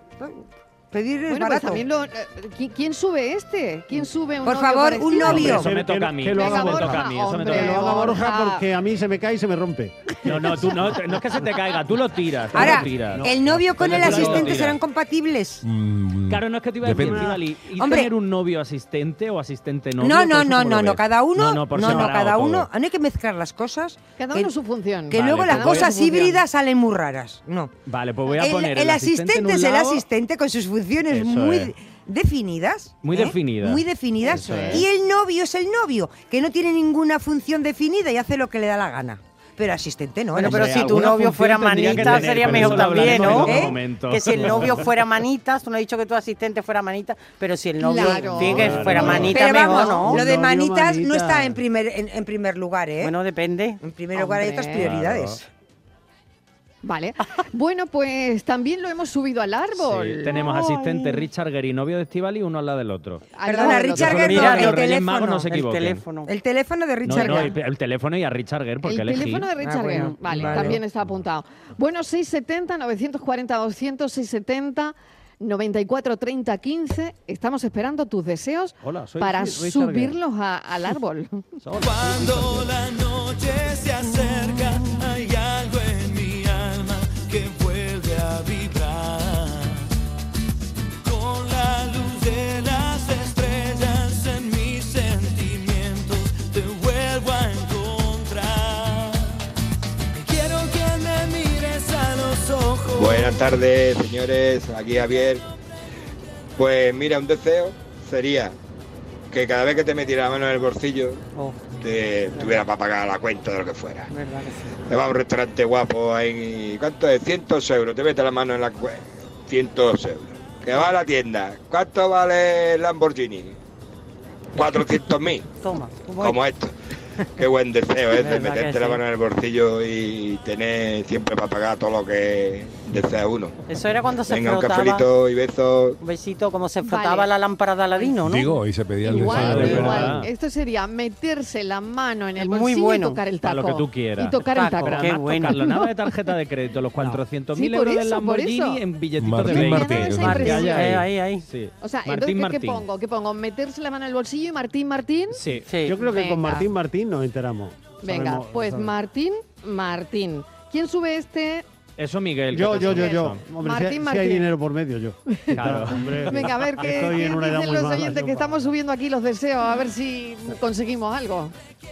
pedir, pedir es Bueno, pues barato. también lo- eh, ¿qui- ¿Quién sube este? ¿Quién sube un Por novio favor, por un Estíbaliz? novio. Eso me toca a mí. Que lo eso haga me Borja, toca a mí, eso me toca hombre, Que lo haga a mí. Borja Borja. porque a mí se me cae y se me rompe. No, no, tú no, no es que se te caiga, tú lo tiras, tú Ahora, lo tiras. el novio con Tú el lo tiras. asistente serán compatibles. Mm, Claro, no es que te iba a decir, Depende. Estivali, ¿y Ah. Hombre. tener un novio asistente o asistente novio? No, Por no, eso no, cómo lo no, no, ves. cada uno, no, por no, separado cada todo. uno, no hay que mezclar las cosas. Cada que- uno su función. Que Vale, luego las cada uno su cosas función. híbridas salen muy raras. No. Vale, pues voy a el, poner el asistente, asistente en un es el lado. asistente con sus funciones Eso muy es. definidas. Muy ¿eh? definidas. Muy definidas. Eso es. Y el novio es el novio, que no tiene ninguna función definida y hace lo que le da la gana. Pero asistente no. Bueno, el pero Hombre, si tu alguna novio función fuera tendría que manita tener, sería pero mejor eso lo también, hablaremos ¿no? en otro ¿Eh? momento. Que si el novio fuera manitas, tú no has dicho que tu asistente fuera manita, pero si el novio Claro. tiene que Claro. fuera manita, Pero mejor, vamos, ¿no? lo de Novio, manitas no manita. está en primer, en, en primer lugar, ¿eh? Bueno, depende. en primer lugar hay Hombre. otras prioridades. Vale. Bueno, pues también lo hemos subido al árbol. Sí, tenemos asistente Richard Gere y novio de Estivali, uno al lado del otro. Al Perdona, lado del Richard otro. Gere Mira, no, los el Reyes Magos no teléfono. se El equivocan. teléfono. El teléfono de No, Richard no, Gere. el, el teléfono y a Richard Gere, porque El elegí. teléfono de Richard Ah, bueno, Gere. Vale, vale. también está apuntado. Bueno, 670 940 200 670 94 30 15. Estamos esperando tus deseos Hola, soy para Richard Gere. subirlos a- al árbol. Cuando la noche se acerca, hay algo en mi alma que vuelve a vibrar. Con la luz de las estrellas en mis sentimientos te vuelvo a encontrar. Quiero que me mires a los ojos tardes, señores. Aquí Javier. Pues mira, un deseo sería que cada vez que te metiera la mano en el bolsillo, Oh, te tuviera para pagar la cuenta de lo que fuera. verdad que sí. Te vas a un restaurante guapo ahí, ¿cuánto es? 100 euros, te mete la mano en la cuenta, 100 euros. Que va a la tienda, ¿cuánto vale el Lamborghini? 400.000, Toma. como como esto. Qué buen deseo es de Verdad que meterte la sí. mano en el bolsillo y tener siempre para pagar todo lo que desea uno. Eso era cuando se Venga, un frotaba. cafelito y besos. Un besito, como se frotaba Vale. la lámpara de Aladino, ¿no? Digo, y se pedía el Igual, de deseo. verdad. igual. Esto sería meterse la mano en el Es muy bolsillo bueno, y tocar el para taco. lo que tú quieras. Y tocar el Taco, taco. Pero Qué además bueno. tocarlo, nada de tarjeta de crédito, los 400.000 Sí, por euros del eso, por eso. Lamborghini en billetitos Martín de 20. Martín, Me ha dado esa Martín, impresión. ahí, Ahí, ahí. Sí. O sea, Martín, entonces, ¿qué- ¿qué, Martín. pongo? ¿Qué pongo? ¿Meterse la mano en el bolsillo y Martín, Martín? Sí. Sí. Yo creo que con Venga. Martín Martín nos enteramos. Venga, Sabemos- pues sabemos. Martín, Martín. ¿Quién sube este? Eso Miguel. que Yo, te yo, yo, sube yo. eso. Hombre, Martín, si, hay- si Martín. hay dinero por medio, yo. Claro. Hombre, Venga, a ver qué, estoy qué en dicen una edad muy los mala, oyentes yo, que para- estamos subiendo aquí los deseos, a ver si conseguimos algo.